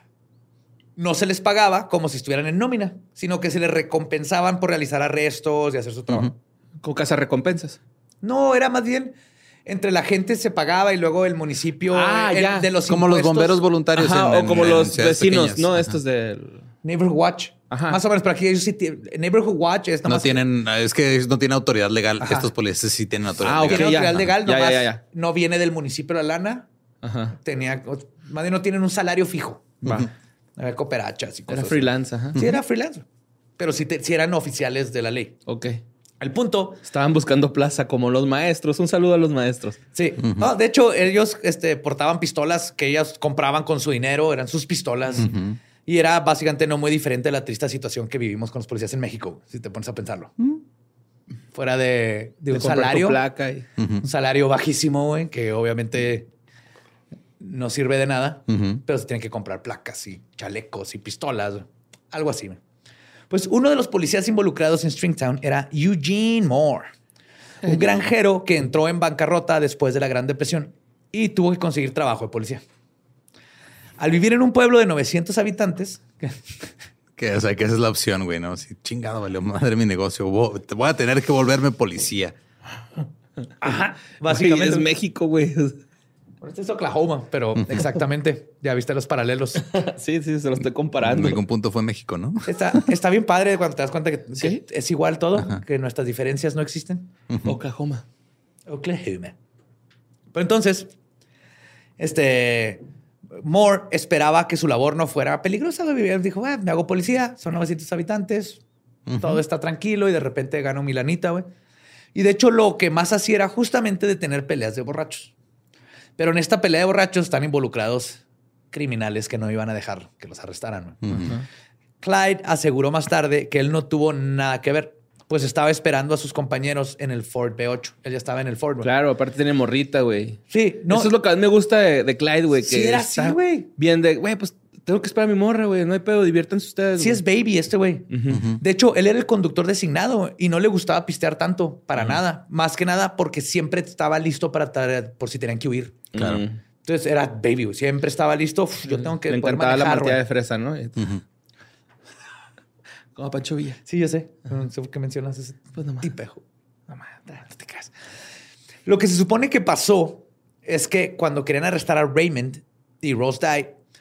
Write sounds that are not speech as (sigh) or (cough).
No se les pagaba como si estuvieran en nómina, sino que se les recompensaban por realizar arrestos y hacer su trabajo. Con casa recompensas. No, era más bien entre la gente se pagaba y luego el municipio Ah, el- ya. de los Como los bomberos voluntarios. Ajá, en- o como en los vecinos, pequeñas. ¿no? Ajá. Estos del. Neighborhood Watch. Ajá. Más o menos, pero aquí ellos sí tienen- Neighborhood Watch es No tienen, es que no tienen autoridad legal. Ajá. Estos policías sí tienen autoridad Ah, ok, tiene legal. ya. autoridad legal, ya, nomás ya, ya. no viene del municipio la lana, Ajá. tenía, más bien no tienen un salario fijo. Va. Había cooperachas y cosas. Era freelance, ajá. Sí, era freelance. Pero sí, te- sí eran oficiales de la ley. Ok. El punto, Estaban buscando plaza como los maestros. Un saludo a los maestros. sí. No, de hecho, ellos este, portaban pistolas que ellas compraban con su dinero, eran sus pistolas. Y era básicamente no muy diferente a la triste situación que vivimos con los policías en México, si te pones a pensarlo. Fuera de, de un De salario. placa y- Un salario bajísimo, güey, que obviamente no sirve de nada, pero se tienen que comprar placas y chalecos y pistolas, güey. algo así. güey. Pues uno de los policías involucrados en Stringtown era Eugene Moore, un granjero que entró en bancarrota después de la Gran Depresión y tuvo que conseguir trabajo de policía. Al vivir en un pueblo de 900 habitantes, (laughs) Que, o sea, que esa es la opción, güey, ¿no? Si chingado, valió madre mi negocio. Voy, te voy a tener que volverme policía. ajá, Básicamente. es México, güey. Bueno, Este es Oklahoma, pero exactamente, ya viste los paralelos. (laughs) sí, sí, se lo estoy En comparando. algún punto fue México, ¿no? Está, está bien padre cuando te das cuenta que, Sí. que es igual todo, que nuestras diferencias no existen. Oklahoma. Oklahoma. Pero entonces, este Moore esperaba que su labor no fuera peligrosa. Dijo, "Ah, me hago policía, son 900 habitantes, todo está tranquilo y de repente gano mi lanita, güey. Y de hecho, lo que más hacía era justamente detener peleas de borrachos. Pero en esta pelea de borrachos están involucrados criminales que no iban a dejar que los arrestaran. Clyde aseguró más tarde que él no tuvo nada que ver, pues estaba esperando a sus compañeros en el Ford B8. Él ya estaba en el Ford. güey. Claro, aparte tiene morrita, güey. Sí, no. Eso es lo que a mí me gusta de, de Clyde, güey. Sí, era está así, güey. Bien de, güey, pues tengo que esperar a mi morra, güey. No hay pedo, diviértanse ustedes. Sí güey. es baby este güey. De hecho, él era el conductor designado y no le gustaba pistear tanto, para nada. Más que nada porque siempre estaba listo para por si tenían que huir. Claro. Entonces era baby, güey. siempre estaba listo. Uf, yo tengo que Le poder encantaba la partida de fresa, ¿no? Como a Pancho Villa. Sí, yo sé. No sé por qué mencionas ese Pues nomás. tipejo. No, ma- no te creas. Lo que se supone que pasó es que cuando querían arrestar a Raymond y Rose Dye,